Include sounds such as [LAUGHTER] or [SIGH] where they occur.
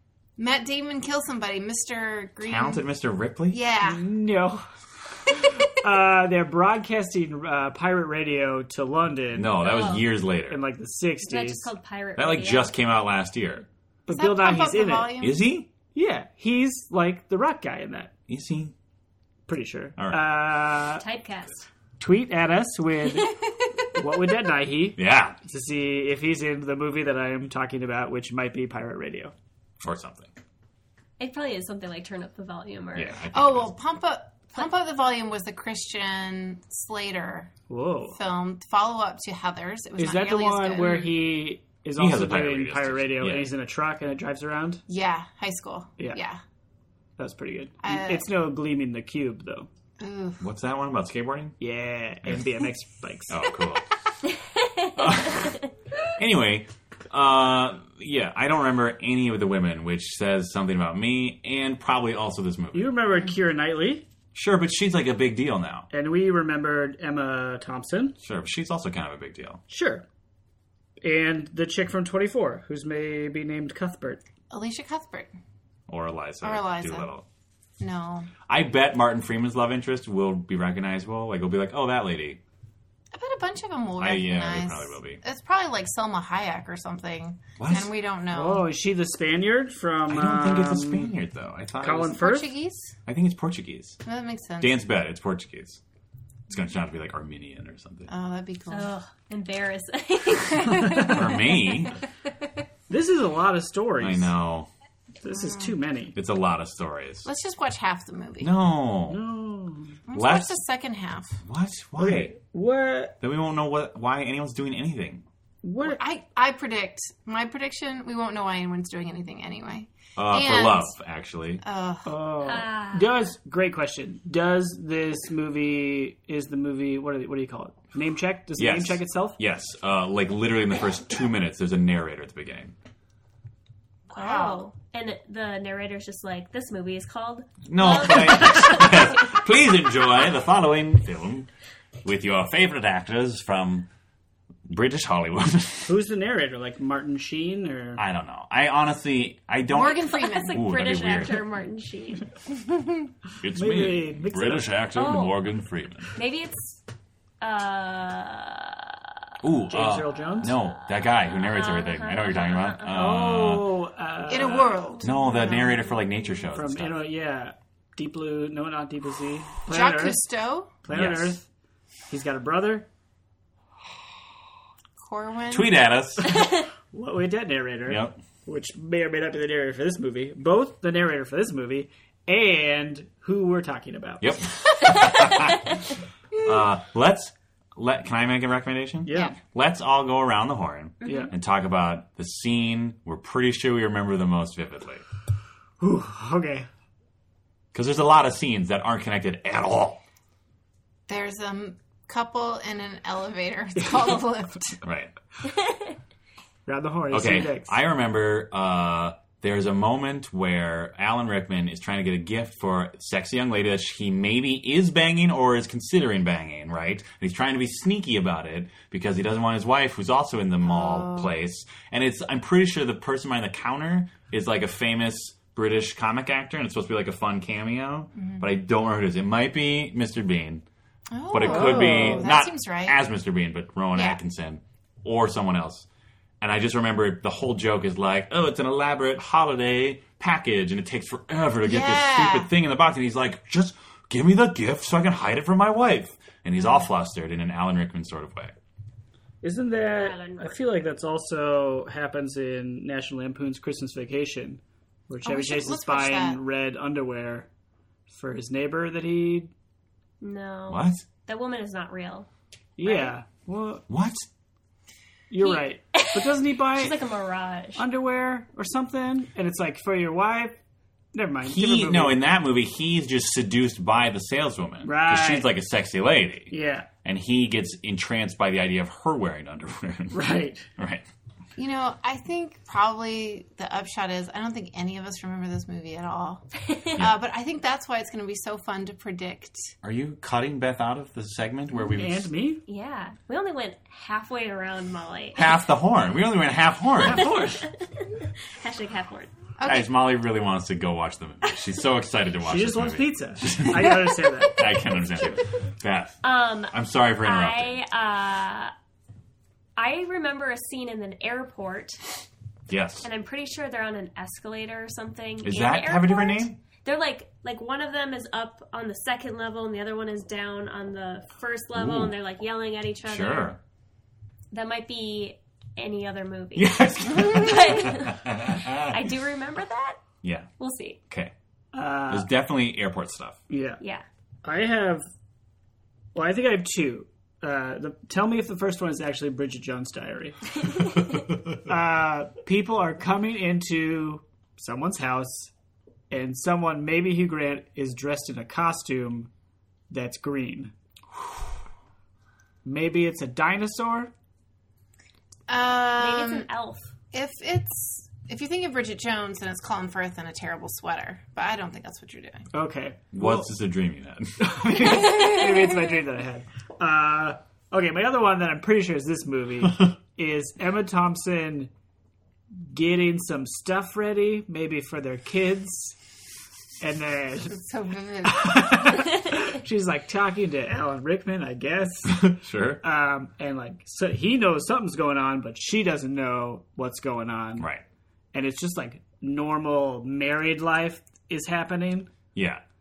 Matt Damon kills somebody. Mr. Green. Talented Mr. Ripley. Yeah. [LAUGHS] No. uh, they're broadcasting uh, pirate radio to London No, that Oh. was years later. in like the Is that 60s. just called pirate? That like Radio? just came out last year. But Does Bill that pump up Nighy's the in it. volume? Is he? Yeah, he's like the rock guy in that. Is he? Pretty sure. All uh, typecast. tweet at [LAUGHS] us with what would that Nighy Yeah, to see if he's in the movie that I am talking about, which might be pirate radio. or something. It probably is something like turn up the volume or Yeah. I think it Oh is. well, pump up. Pump Up the Volume was the Christian Slater Whoa, film follow up to Heather's. It was is not that the nearly as one good. where he is He has also a pirate doing radio pirate station. radio Yeah. and he's in a truck and it drives around? Yeah, high school. Yeah. yeah. That was pretty good. Uh, it's no gleaming the cube though. Ooh. What's that one about skateboarding? Yeah, and BMX bikes. Oh, cool. Uh, anyway, uh, yeah, I don't remember any of the women, which says something about me and probably also this [LAUGHS] movie. You remember Kira Knightley, Sure, but she's like a big deal now. and we remembered Emma Thompson. Sure, but she's also kind of a big deal. Sure. And the chick from 24, who's maybe named Cuthbert. Alicia Cuthbert. Or Eliza. Or Eliza. Doolittle. No, I bet Martin Freeman's love interest will be recognizable. Like, we'll be like, oh, that lady. I bet a bunch of them will I- yeah, recognize. they probably will be. It's probably like Selma Hayek or something, What? and we don't know. Oh, is she the Spaniard from? I don't think it's a um, Spaniard, though. I thought it Colin was- Firth. Portuguese? I think it's Portuguese. No, that makes sense. Dan's bet, it's Portuguese. It's going to turn out to be like Armenian or something. oh, that'd be cool. Ugh, embarrassing. Uh-huh. [LAUGHS] or me. This is a lot of stories. I know. This is too many. It's a lot of stories. Let's just watch half the movie. No. Oh. Let's let's- watch the second half. What? Why? Okay. What? Then we won't know what why anyone's doing anything. What? I I predict my prediction. We won't know why anyone's doing anything anyway. Uh, for And- love, actually. Uh, Oh. Ah. Does great question. Does this movie is the movie what do they, what do you call it? Name check? Does the Yes. name check itself? [LAUGHS] yes. Uh, like literally in the first two minutes, there's a narrator at the beginning. Wow. And the narrator's just like, this movie is called No, thanks. [LAUGHS] [LAUGHS] please enjoy the following film with your favorite actors from British Hollywood. [LAUGHS] Who's the narrator? Like Martin Sheen or I don't know. I honestly, I don't. [LAUGHS] Morgan [LAUGHS] Freeman. That's like Ooh, that'd be British weird. actor Martin Sheen. Wait, wait, It's me, wait, mix it British actor Oh. Morgan Freeman. Maybe it's uh Ooh, James uh, Earl Jones? No, that guy who narrates Uh-huh. everything. I know what you're talking about. Uh, Oh, uh, in a world. no, the narrator for like nature shows. and from stuff. you know, yeah, Deep Blue. No, not Deep Blue Sea. Planet Jacques Earth. Cousteau, Planet Yes. Earth. He's got a brother. Corwin. Tweet at [LAUGHS] us. What with that narrator? yep. Which may or may not be the narrator for this movie. Both the narrator for this movie and who we're talking about. Yep. uh, let's let. Can I make a recommendation? Yeah. Let's all go around the horn Yeah. and talk about the scene we're pretty sure we remember the most vividly. Whew, okay. Because there's a lot of scenes that aren't connected at all. There's a couple in an elevator. It's called a lift. Right. Round the horn. See you Okay. next. I remember uh, there's a moment where Alan Rickman is trying to get a gift for a sexy young lady that he maybe is banging or is considering banging, right? And he's trying to be sneaky about it because he doesn't want his wife, who's also in the mall place. And it's I'm pretty sure the person behind the counter is like a famous British comic actor, and it's supposed to be like a fun cameo, but I don't remember who it is. It might be Mr. Bean. Oh, but it could be that not seems right. as Mr. Bean, but Rowan Yeah. Atkinson or someone else. And I just remember the whole joke is like, oh, it's an elaborate holiday package, and it takes forever to get Yeah. this stupid thing in the box. And he's like, just give me the gift so I can hide it from my wife. And he's all flustered in an Alan Rickman sort of way. Isn't that? Alan I Rickman. feel like that's also happens in National Lampoon's Christmas Vacation, where Chevy we should- Chase is let's watch that. buying red underwear for his neighbor that he. no. What? That woman is not real. Yeah. Well, What? you're right. But doesn't he buy She's like a mirage. underwear or something? And it's like for your wife. Never mind. He different no, movie. in that movie, he's just seduced by the saleswoman. 'Cause Right. She's like a sexy lady. Yeah. And he gets entranced by the idea of her wearing underwear. Right. [LAUGHS] right. You know, I think probably the upshot is I don't think any of us remember this movie at [LAUGHS] all. uh, but I think that's why it's going to be so fun to predict. Are you cutting Beth out of the segment where we And me. Yeah. We only went halfway around Molly. half the horn? We only went half horn. Of course. Hashtag halfway. Okay, [LAUGHS] Guys, Molly really wants to go watch the movie. She's so excited to watch. She this just wants movie. pizza. [LAUGHS] I gotta say that. I can understand. Beth, Um I'm sorry for interrupting. I uh I remember a scene in an airport, yes, and I'm pretty sure they're on an escalator or something. Is in that- the have a different airport. name? They're like like one of them is up on the second level, and the other one is down on the first level, Ooh. and they're like yelling at each other. sure. That might be any other [LAUGHS] [LAUGHS] movie. [LAUGHS] Yes. But I do remember that. yeah. We'll see. Okay. Uh, There's definitely airport stuff. yeah. Yeah. I have. Well, I think I have two. Uh, the, tell me if the first one is actually Bridget Jones' Diary. uh, people are coming into someone's house, and someone, maybe Hugh Grant, is dressed in a costume that's green. Maybe it's a dinosaur. Maybe um, it's an elf. if it's if you think of Bridget Jones, then it's Colin Firth in a terrible sweater. But I don't think that's what you're [LAUGHS] doing. Okay, What's this a dream you had? maybe it's my dream that I had. Uh, okay, my other one that I'm pretty sure is this movie is Emma Thompson getting some stuff ready, maybe for their kids. And then It's [LAUGHS] so vivid. she's like talking to Alan Rickman, I guess. [LAUGHS] sure. Um, and like, so he knows something's going on, but she doesn't know what's going on. right. And it's just like normal married life is happening. Yeah.